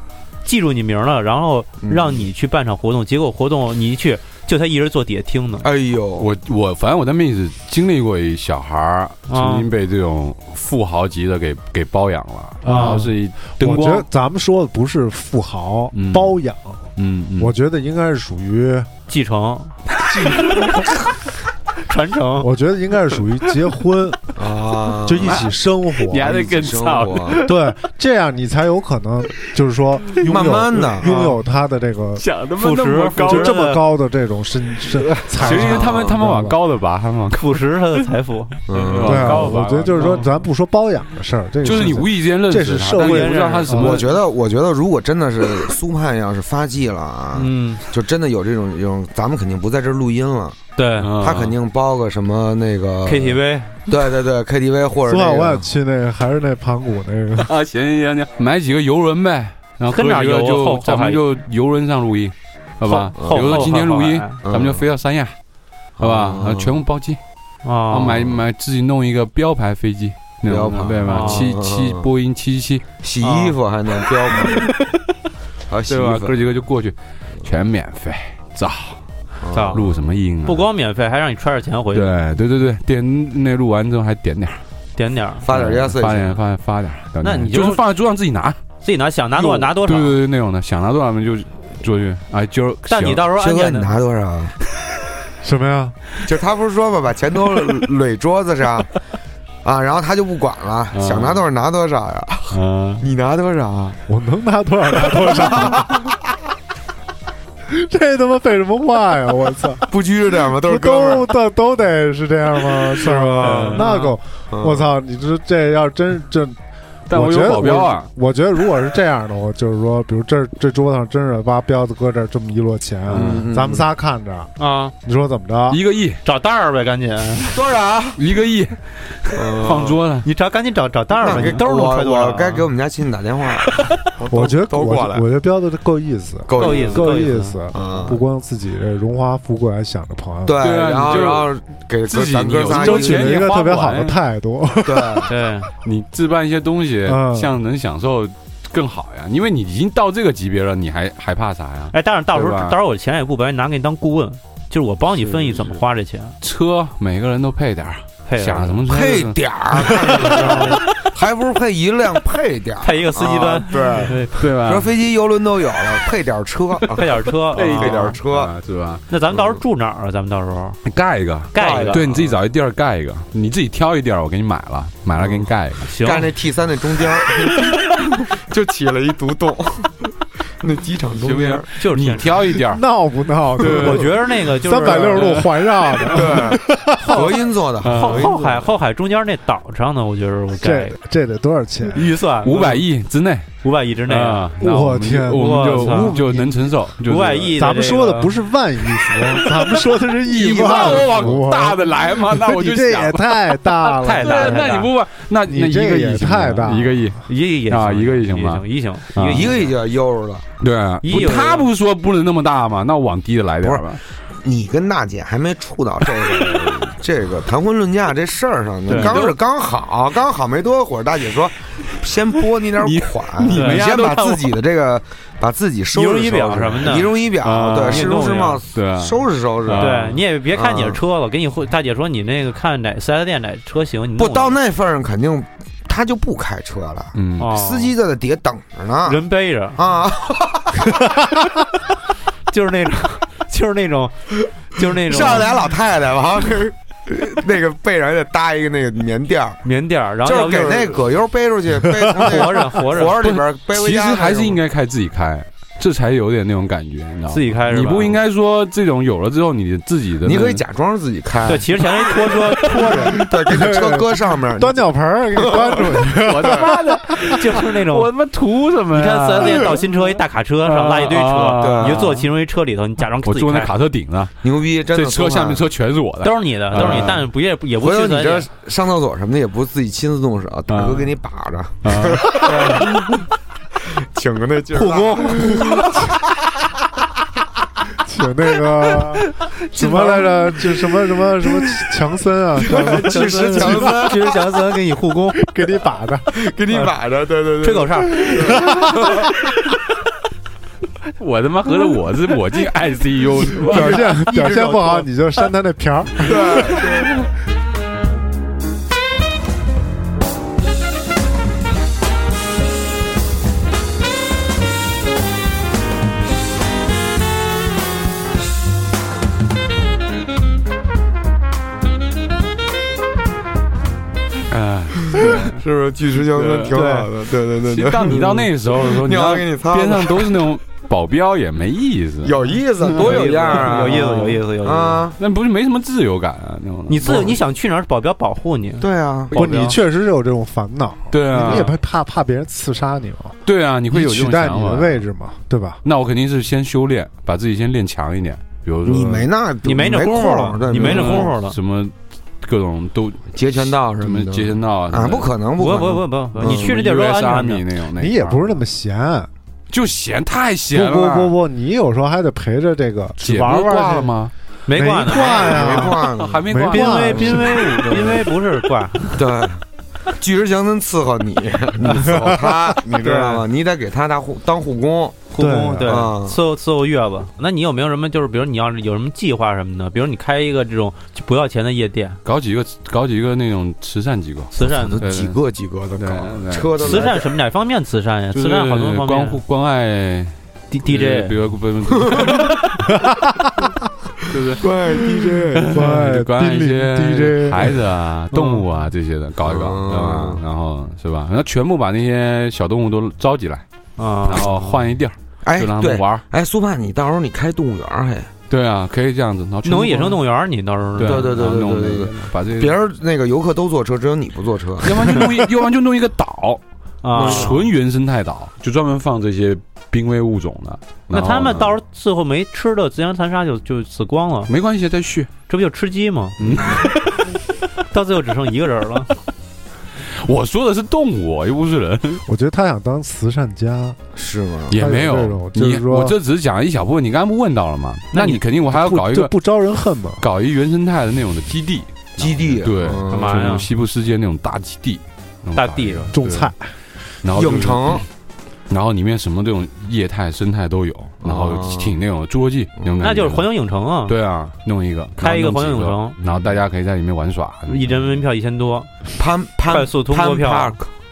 记住你名了，然后让你去办场活动，结果活动你一去，就他一人坐底下听呢，哎呦，我我反正我在妹子经历过一小孩啊儿曾经被这种富豪级的给给包养了，然后是一灯啊我觉得光，咱们说的不是富豪嗯包养，嗯，嗯我觉得应该是属于，继承， 传承，我觉得应该是属于结 婚啊，就一起生活你，还得更生操，活，对，这样你才有可能就是说拥有慢慢的拥啊有他的这个想他妈副那食么高，就这么高的这种 身身其材实啊，他们他们往高了拔，他 们往高腐蚀他的财富，嗯。对啊，高我吧觉得就是说，高咱不说包养的事儿，这个就是你无意间认识这是他社但你会不知道他是什么，我觉得，我觉得，如果真的是苏盼要是发迹了啊，嗯，就真的有这种这种，咱们肯定不在这儿录音了，对嗯他肯定包个什么那个，KTV 对对对 KTV 或者昨晚那我想个去那个，还是那盘古那个，啊，行行行，买几个游轮呗，然后跟哪哪儿游啊后就后咱海们就游轮上录音，好吧？后比如说今天录音后后，后海咱嗯们就飞到三亚，好啊吧？嗯然后全部包机，然啊后，买买自己弄一个标牌飞机，那种标牌对吧哦？七七嗯波音七七七，洗衣服还能 标吗？还有洗啊对衣吧？服哥，几个就过去，全免费，造操录什么音啊？不光免费，还让你揣着钱回去，对对对对，点那录完之后还点点儿，点点儿，发点压岁发钱点，发发点儿，等那等你就就是放在桌上自己拿，自己拿想拿多少拿多少对，对对，那种的，想拿多少我们就过去，哎，就是但你行到时候薛按哥键你的拿多少？什么呀？就是他不是说嘛，把钱都垒桌子 上啊，然后他就不管了，嗯想拿多少拿多少呀，嗯。你拿多少啊？我能拿多少拿多少。 这他妈废什么话呀！我操，不拘着点吗？都不是哥们都儿，都都得是这样吗？是吧？那够！嗯我，操，你这这要真这， 但我我觉有得保镖啊，我我觉得如果是这样的，我就是说，比如这这桌子上真是挖彪子搁这儿这么一摞钱，啊嗯嗯咱们仨看着，啊，你说怎么着？一个亿，找袋儿呗，赶紧多少？一个 亿放桌上，你找赶紧找找袋儿那呗，给你兜儿能揣多我少我啊？该给我们家亲戚打电话，我觉得都我过来我觉得彪子够意思，够够意思够意思，嗯不光自己这荣华富贵，还想着朋友，对，对啊然后你就然后给自己咱哥仨你一争有取钱了一也个花特不别好的完态 度。 对，对，你置办一些东西嗯，像能享受更好呀，因为你已经到这个级别了，你还还怕啥呀？哎，但是到时候对吧到时候我钱也不白拿，给你当顾问，就是我帮你分析怎么花这钱，车每个人都配点儿，配了想什么车配点儿，啊还不是配一辆配点儿，配一个司机班啊对。对，对说吧？飞机、游轮都有了，配点儿 车， 配点儿车，啊配点儿车，啊是吧？那咱们到时候住哪儿啊？咱们到时候盖一个，盖一个，对你自己找一地儿盖一个，你自己挑一地儿，我给你买了，买了给你盖一个。行，干那 T 三那中间儿， 就起了一独栋，那机场中间儿。就是你天挑一地 儿，闹不闹？对我觉得那个就是三百六十度环绕的，对，合音做的，呃后啊合音后做的海后海中间那岛上呢，我觉得我盖这这得多少钱？预算五百亿之内五百亿之内，啊！那我们就天我们我操就就能承受，就是五百亿的这个，咱们说的不是万亿服，咱们说的是亿你让我万服往。大的来嘛，那我就你这想也太大了，太大了那那你不把那你那这一个个也亿行吗太大了一个亿，一个亿也啊行一个亿行也吗行一行啊一一个个已经悠着了，对啊，一不有他不是说不能那么大嘛，那我往低的来点儿吧，你跟娜姐还没触到这个 这个谈婚论嫁这事儿上呢对，刚是刚好，刚好没多会儿，大姐说先拨你点你款，你们你家先都把看自己的这个把自己收拾仪容仪表收拾什么的仪容仪表啊对，运市动容市呀貌对啊收拾收拾，啊对，你也别看你是车了，给你会大姐说你那个看哪四 S 店哪车型，你弄不到那份儿上肯定他就不开车了，嗯，哦司机在那底下等着呢人背着，啊，就是那种，就是那种，就是那种上来俩老太太，完了是那个背上还得搭一个那个棉垫儿。棉垫儿，然后就要是不给那葛优背出去，背从那个 活着活着活着里边背回其实家那种。还是应该开自己开，这才有点那种感觉，你知道吗？自己开是吧你不应该说这种有了之后你自己的，你可以，假装自己开，对，其实前面一拖车拖着，对，给你车搁上面，端脚盆儿给你端出去，我他妈的， 就是那种。我他妈图什么你呀？看四 S 店倒新车，一大卡车上拉一堆啊车，对你就坐其中一车里头，你假装我自己坐那开卡车顶了，牛逼，真这的。车下面，车全是我的，都是你的，都是你，但是不也也不回头去你咱这也上厕所什么的也不自己亲自动手，大哥给你把着，请个那劲儿，护工 请那个什么来着？就什么什么什么强森啊，巨石强森巨石强森给你护工， 给你把着，给你 把着，对对吹对。口哨，我他妈合着我是 我进 ICU E 是吧表现 表现不好你就扇他那瓢儿。 哎是不是巨石强森挺好的？对对其对实到对，你到那个时候的时候，你尿要给你擦了 边上都是那种保镖也没意思，有意思，多有样儿啊！嗯有意思，有意思，有意思。啊！那不是没什么自由感啊那种的。你自由，你想去哪儿，保镖保护你。对啊，不，哦你确实是有这种烦恼，对啊你也怕怕怕别人刺杀你嘛，对啊，你会有这取种代想你法的。位置嘛，对吧？那我肯定是先修炼，把自己先练强一点。比如说，你没那，你没那功夫了空对你没那嗯功夫了什么各种都截拳道什什嗯么么的截拳道啊什么啊，的，不可能，不可不能，不不不，你嗯去这地儿都安 US 全 Army 的。那种那你也块儿不是那么闲，就闲太闲不了，不不不，你有时候还得陪着这个姐玩不是玩挂去了？吗？没挂呢没，啊挂哎没呀，挂 呢，还没没挂濒挂危呢濒 危濒危不是啊挂，对，巨石强森伺候你，你伺候他，你知道吗？你得给他当护当护工。护工对对啊伺候伺候月子。那你有没有什么就是，比如你要是有什么计划什么的，比如你开一个这种就不要钱的夜店，搞几个搞几个那种慈善机构，慈 善都几个几个的对搞，对车都来慈善什么哪方面慈善呀？哎就慈是善好多方关面啊关爱，D 比 DJ 如不不不， 就是怪 DJ，对，关爱一些 DJ 孩子啊、嗯动物啊这些的，搞一搞，嗯知道吗然后是吧？然后全部把那些小动物都召集来，啊然，后换一地儿，哎就让他们对，玩儿。哎苏盼，你到时候你开动物园儿嘿，对啊，可以这样子，然后全部弄野生动物园儿，你到时候对啊对对对然后对弄对那对个把这别 人那个游客都坐车，只有你不坐车。要不然就弄一，要不然就弄一个岛，啊，纯原生态岛，就专门放这些濒危物种的。那然后他们呢到时候最后没吃的自相残杀就就死光了，没关系，再续。这不就吃鸡吗？嗯，到最后只剩一个人了，我说的是动物，又不是人，我觉得他想当慈善家，是吗？也没这有种。就是你说我这只是讲了一小部分，你刚刚不问到了吗？那那你你肯定我还要不搞一就个不招人恨嘛。搞一原生态的那种的基地，基地对嗯干嘛就呀是西部世界那种大基地，那种大地上种菜，然后就是影，城然后里面什么这种业态生态都有，然后哦挺那种侏罗纪那种感觉，那就是环球影城啊，对啊，弄一个开一个然后环球影弄几个城，然后大家可以在里面玩耍，一人门票一千多，潘快潘 速通潘过票， Park，